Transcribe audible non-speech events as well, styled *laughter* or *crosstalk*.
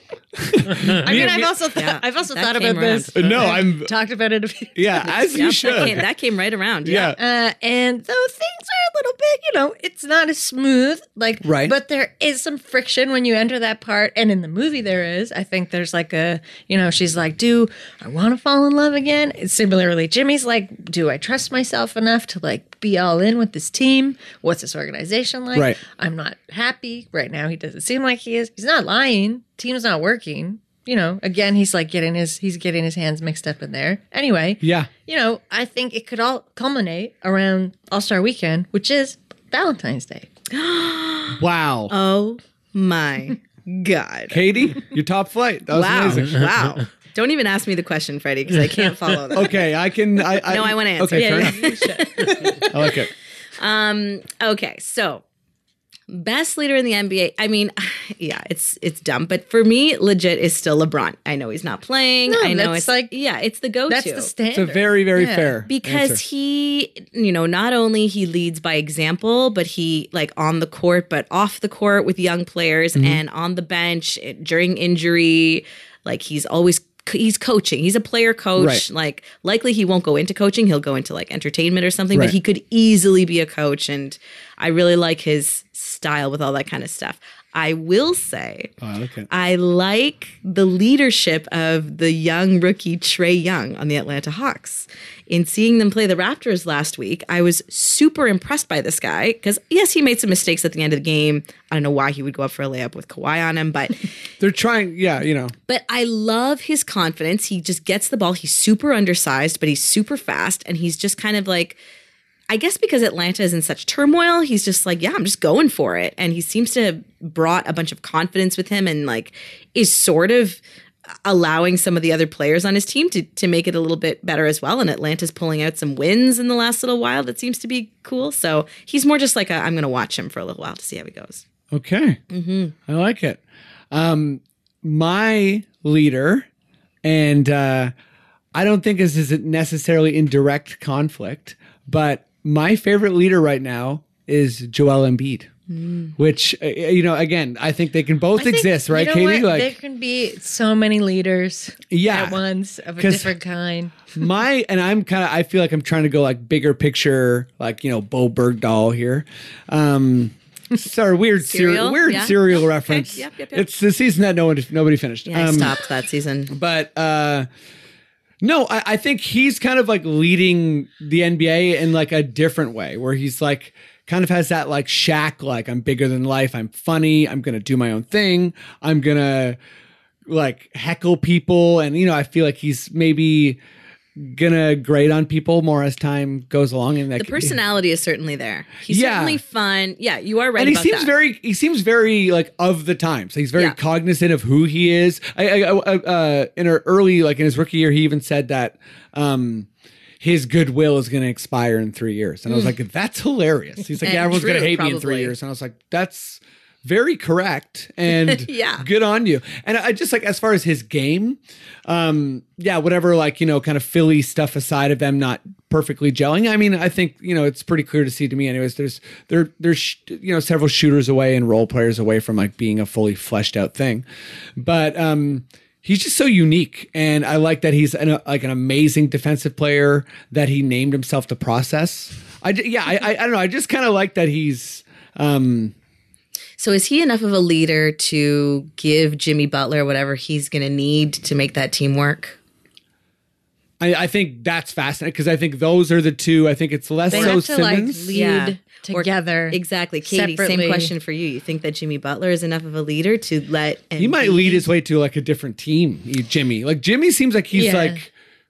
I mean, I've also th- Yeah, I've also that thought came about around. this. Uh, no, I'm. *laughs* Talked about it a few Yeah, as Yeah, you That came, should. that came right around. Yeah. Yeah. Uh, and though things are a little bit, you know, it's not as smooth, like, Right. But there is some friction when you enter that part, and in the movie there is. I think there's like a, you know, she's like, "Do I want to fall in love again?" And similarly, Jimmy's like, "Do I trust myself enough to like be all in with this team? What's this organization like? Right. I'm not happy right now. He doesn't seem like he is. He's not lying. Team's not working." You know, again, he's like getting his he's getting his hands mixed up in there. Anyway, Yeah. you know, I think it could all culminate around All Star Weekend, which is Valentine's Day. Wow. Oh my God. Katie, your top flight. That was Wow. amazing. Wow. Don't even ask me the question, Freddie, because I can't *laughs* follow that. Okay, I *laughs* can. I, I No, I wanna answer. Okay, Yeah, fair yeah. enough. *laughs* I like it. Okay, so best leader in the NBA. I mean, *sighs* yeah, it's it's dumb, but for me, legit is still LeBron. I know he's not playing. No, I know that's it's like- yeah, it's the go-to. That's the Oh, It's a standard. very, very Yeah. fair. because answer. he you know not only he leads by example but he like on the court but off the court with young players Mm-hmm. and on the bench eh, during injury like he's always he's coaching he's a player coach Right. like likely he won't go into coaching he'll go into like entertainment or something Right. but he could easily be a coach and i really like his style with all that kind of stuff i will say Oh, I like it. I like the leadership of the young rookie Trey Young on the Atlanta Hawks. In seeing them play the Raptors last week, I was super impressed by this guy because, yes, he made some mistakes at the end of the game. I don't know why he would go up for a layup with Kawhi on him, but They're trying. Yeah, you know. but I love his confidence. He just gets the ball. He's super undersized, but he's super fast. And he's just kind of like, I guess because Atlanta is in such turmoil, he's just like, yeah, I'm just going for it. And he seems to have brought a bunch of confidence with him and like is sort of allowing some of the other players on his team to, to make it a little bit better as well. And Atlanta's pulling out some wins in the last little while that seems to be cool. So he's more just like, a, I'm Mm-hmm. going to watch him for a little while to see how he goes. Okay. I like it. Um, my leader, and uh, I don't think this is necessarily in direct conflict, but my favorite leader right now is Joel Embiid. Which uh, you know, again, I think they can both Mm. I think- exist, right, you know Katie? what? Like, there can be so many leaders Yeah. at once of a 'Cause- different kind. my and I'm kind of I feel like I'm trying to go like bigger picture, like you know Bo Bergdahl here. Um, sorry, weird cereal, Cereal? weird Yeah. cereal *laughs* Okay. reference. Yep, yep, yep. It's the season that no one nobody finished. Yeah, I Um, stopped that season. But uh, no, I, I think he's kind of like leading the NBA in like a different way, where he's like kind of has that like Shaq, like I'm bigger than life, I'm funny, I'm gonna do my own thing, I'm gonna like heckle people, and you know I feel like he's maybe gonna grade on people more as time goes along, and that The could- personality is certainly there. He's Yeah. certainly fun. Yeah, you are right. and he about seems that. very he seems very like of the times. he's very Yeah. cognizant of who he is. I, I, I uh, in her early like in his rookie year, he even said that um, his goodwill is going to expire in three years, and I was like, that's hilarious. He's like, Mm. And yeah, everyone's going to true, hate me in three probably. years, and I was like, that's very correct and Yeah. good on you. And I I just like as far as his game, um, yeah, whatever, like, you know, kind of Philly stuff aside of them not perfectly gelling. I mean, I think, you know, it's pretty clear to see to me anyways, there's, there, there's, sh- you know, several shooters away and role players away from like being a fully fleshed out thing. But, um, he's just so unique. And I like that he's an, like an amazing defensive player that he named himself the process. I, j- yeah, I, I, I don't know. I just kind of like that he's, um, So is he enough of a leader to give Jimmy Butler whatever he's going to need to make that team work? I, I think that's fascinating because I think those are the two. I think it's less They so have to like Simmons. lead Yeah. Or- together. Exactly. Katie, Separately. same question for you. You think that Jimmy Butler is enough of a leader to let He might lead his way to like a different team, you- Jimmy. Like Jimmy seems like he's Yeah. Uh, like